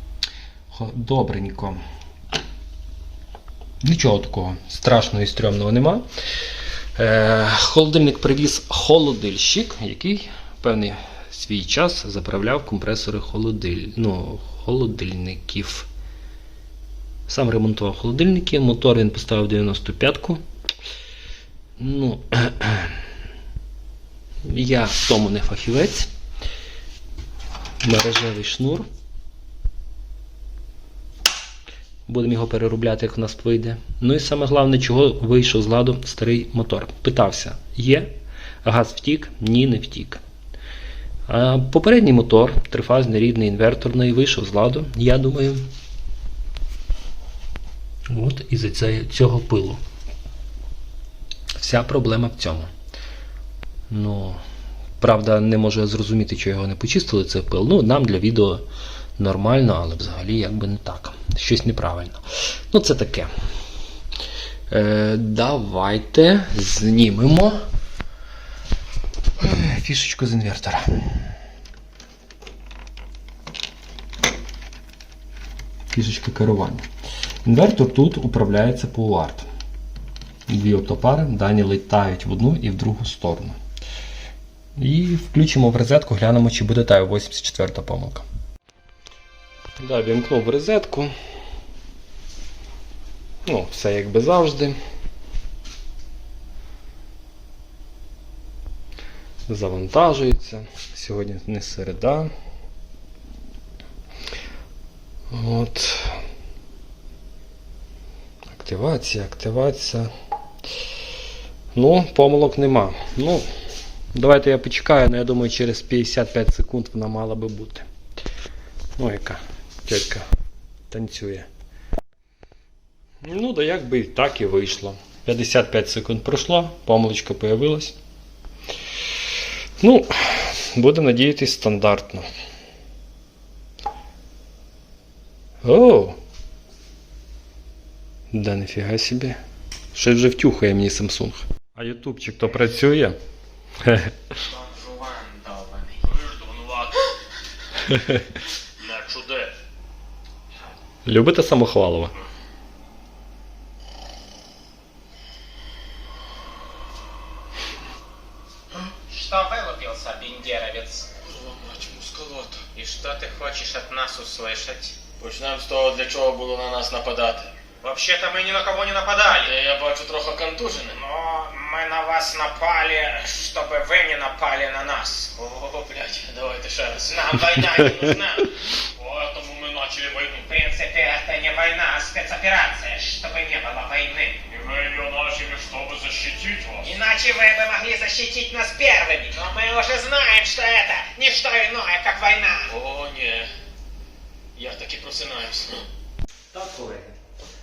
Добренько. Нічого такого страшного і стрьомного нема. Е, холодильник привіз холодильщик, який певний свій час заправляв компресори холодиль... ну, холодильників. Сам ремонтував холодильники, мотор він поставив 95-ку. Ну, я в тому не фахівець. Мережевий шнур. Будемо його переробляти, як у нас вийде. Ну і саме головне, чого вийшов з ладу старий мотор. Питався, є газ втік? Ні, не втік. А попередній мотор, трифазний рідний інверторний, вийшов з ладу, я думаю. От із цього пилу. Вся проблема в цьому. Ну, правда, не можу зрозуміти, чого його не почистили, це пил. Ну, нам для відео нормально, але взагалі якби не так. Щось неправильно. Ну, це таке. Е, давайте знімемо фішечку з інвертора. Фішечка керування. Інвертор тут управляється по UART. Дві оптопари, дані літають в одну і в другу сторону. І включимо в розетку, глянемо, чи буде та 84 помилка. Да, вімкнув розетку. Ну, все як би завжди. Завантажується. Сьогодні не середа. От. Активація, активація. Ну, помилок нема. Ну, давайте я почекаю, але я думаю, через 55 секунд вона мала би бути. Ну, яка тітка танцює. Ну, да як би так і вийшло. 55 секунд пройшло, помилочка появилась. Ну, будемо надіятися стандартно. О! Да ніфіга собі. Щось вже втюхає мені Samsung. А ютубчик то працює? Любите Самохвалова? Что вылупился, бендеровец? Ломать мускулоту. И что ты хочешь от нас услышать? Почнемо с того, для чего было на нас нападать. Вообще-то мы ни на кого не нападали. Е, Я бачу трохи контужены. Но мы на вас напали, чтобы вы не напали на нас. О, блядь, давай ты раз. Нам война не нужна. принципе, это не война, а спецоперация, чтобы не было войны. И мы ее начали, чтобы защитить вас. Иначе вы бы могли защитить нас первыми, но мы уже знаем, что это не что иное, как война. О, ні. Я таки просинаюсь. Так, колеги.